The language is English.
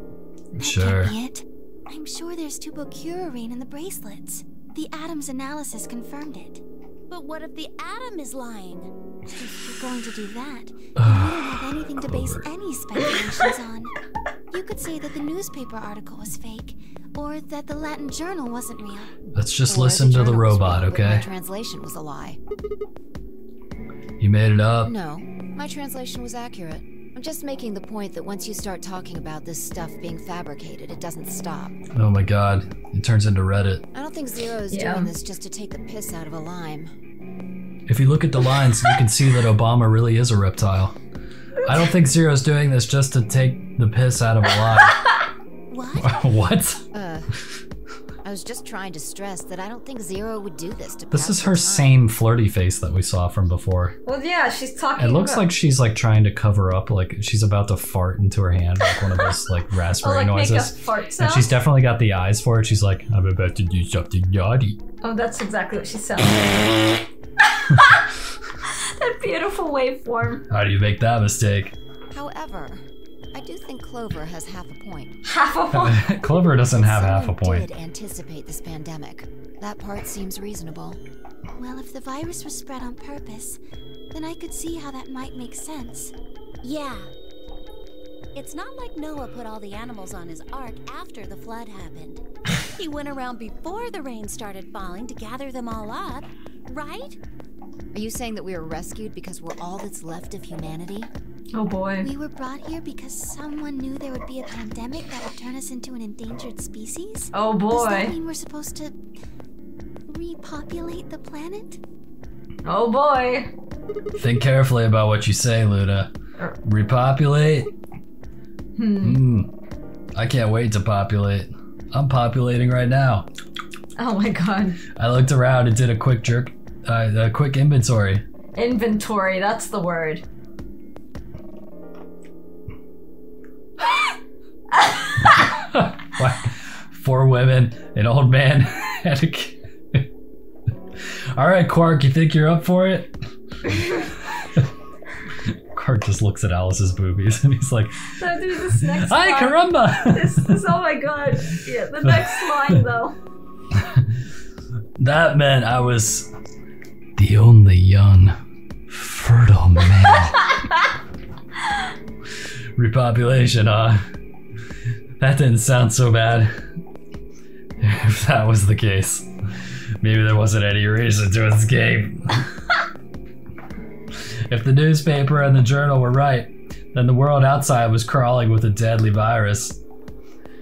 Sure. Can't be it. I'm sure there's tubocurarine in the bracelets. The atom's analysis confirmed it. But what if the Atom is lying? If you're going to do that, we don't have anything to base any speculations on. You could say that the newspaper article was fake, or that the Latin journal wasn't real. Let's just Or listen to the robot, okay? but My translation was a lie. You made it up. No, my translation was accurate. I'm just making the point that once you start talking about this stuff being fabricated, it doesn't stop. Oh my god, it turns into Reddit. I don't think Zero is Yeah. doing this just to take the piss out of a lime. If you look at the lines, you can see that Obama really is a reptile. I don't think Zero's doing this just to take the piss out of a lie. What? what? Uh, I was just trying to stress that I don't think Zero would do this to This is her time. same flirty face that we saw from before. Well, yeah, she's talking. It looks about- like she's like trying to cover up, like she's about to fart into her hand, like one of those like raspberry Oh, raspberry like make a noises. fart And she's definitely got the eyes for it. She's like, I'm about to do something naughty. oh, that's exactly what she sounds. Like. that beautiful waveform. How do you make that mistake? However, I do think Clover has half a point. Half a point. Clover doesn't have half a Someone point. did anticipate this pandemic. That part seems reasonable. Well, if the virus was spread on purpose, then I could see how that might make sense. Yeah. It's not like Noah put all the animals on his ark after the flood happened. He went around before the rain started falling to gather them all up, right? Are you saying that we were rescued because we're all that's left of humanity? Oh boy. We were brought here because someone knew there would be a pandemic that would turn us into an endangered species? Oh boy. Does that boy. mean we're supposed to repopulate the planet? Oh boy. Think carefully about what you say, Luna. Repopulate? Hmm. Hmm. I can't wait to populate. I'm populating right now. Oh my god. I looked around and did a quick jerk, uh, a quick inventory. Inventory, that's the word. Four women, an old man, and a kid. All right, Quark, you think you're up for it? Quark just looks at Alice's boobies and he's like, So do this next "Ay line. caramba!" This, this, oh my god. Yeah, the next line though. That meant I was the only young, fertile male. Repopulation, huh? That didn't sound so bad. If that was the case, maybe there wasn't any reason to escape. if the newspaper and the journal were right, then the world outside was crawling with a deadly virus.